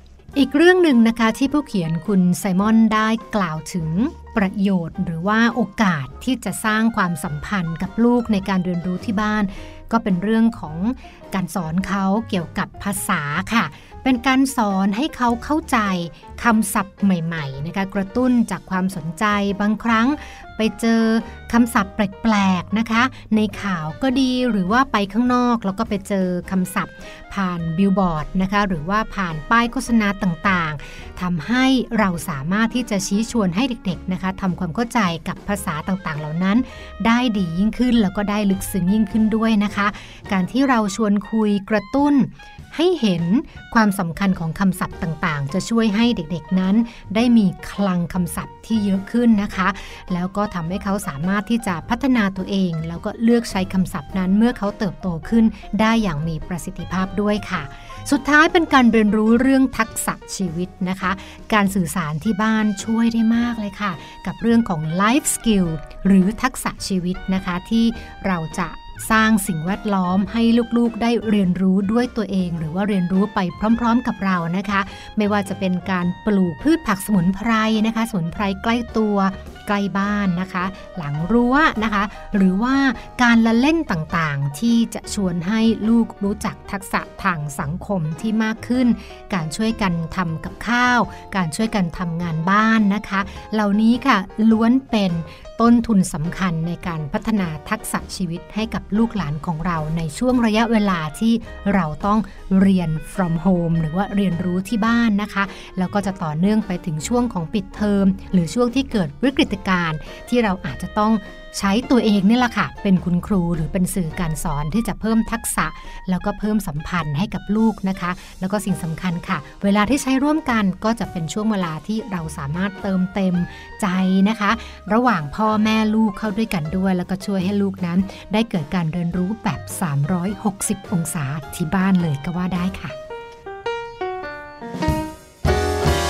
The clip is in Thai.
อีกเรื่องหนึ่งนะคะที่ผู้เขียนคุณไซมอนได้กล่าวถึงประโยชน์ หรือว่าโอกาสที่จะสร้างความสัมพันธ์กับลูกในการเรียนรู้ที่บ้าน ก็เป็นเรื่องของการสอนเขาเกี่ยวกับภาษาค่ะ เป็นการสอนให้เขาเข้าใจคำศัพท์ใหม่ๆนะคะกระตุ้นจากความสนใจบางครั้ง ไปเจอคำศัพท์แปลกๆนะคะ ในข่าวก็ดีหรือว่าไปข้างนอก แล้วก็ไปเจอคำศัพท์ ผ่านบิลบอร์ดนะคะหรือว่าผ่านป้ายโฆษณาต่างๆทำให้เราสามารถที่จะชี้ชวนให้เด็กๆนะคะทำความเข้าใจกับภาษาต่างๆ เหล่านั้น ได้ดียิ่งขึ้นแล้วก็ได้ลึกซึ้งยิ่งขึ้นด้วยนะคะ การที่เราชวนคุยกระตุ้น ให้เห็นความสำคัญของคำศัพท์ต่างๆ จะช่วยให้เด็กๆนั้น ได้มีคลังคำศัพท์ที่เยอะขึ้นนะคะ แล้วก็ทำให้เขาสามารถที่จะพัฒนาตัวเอง แล้วก็เลือกใช้คำศัพท์นั้นเมื่อเขาเติบโตขึ้น ได้อย่างมีประสิทธิภาพด้วยค่ะ สุดท้ายเป็นการเรียนรู้เรื่องทักษะชีวิตนะคะ การสื่อสารที่บ้านช่วยได้มากเลยค่ะ กับเรื่องของ life skill หรือทักษะชีวิตนะคะที่เราจะสร้างสิ่งแวดล้อมให้ลูกๆ ได้เรียนรู้ด้วยตัวเอง หรือว่าเรียนรู้ไปพร้อม ๆ กับเรานะคะ ไม่ว่าจะเป็นการปลูกพืชผักสมุนไพรนะคะสมุนไพรใกล้ตัวใกล้บ้านนะคะ หลังรั้วนะคะ หรือว่าการละเล่นต่างๆ ที่จะชวนให้ลูกรู้จักทักษะทางสังคมที่มากขึ้น การช่วยกันทำกับข้าว การช่วยกันทำงานบ้านนะคะ เหล่านี้ค่ะล้วนเป็นต้นทุนสำคัญในการพัฒนาทักษะชีวิตให้กับลูกหลานของเราในช่วงระยะเวลาที่เราต้องเรียน from home หรือว่าเรียนรู้ที่บ้านนะคะ แล้วก็จะต่อเนื่องไปถึงช่วงของปิดเทอม หรือช่วงที่เกิดวิกฤตการณ์ที่เราอาจจะต้องใช้ตัวเองนี่แหละค่ะ เป็นคุณครูหรือเป็นสื่อการสอนที่จะเพิ่มทักษะ แล้วก็เพิ่มสัมพันธ์ให้กับลูกนะคะ แล้วก็สิ่งสำคัญค่ะ เวลาที่ใช้ร่วมกันก็จะเป็นช่วงเวลาที่เราสามารถเติมเต็มใจนะคะ ระหว่างพ่อแม่ลูกเข้าด้วยกันด้วย แล้วก็ช่วยให้ลูกนั้น ได้เกิดการเรียนรู้แบบ 360 องศาที่บ้านเลยก็ว่าได้ค่ะ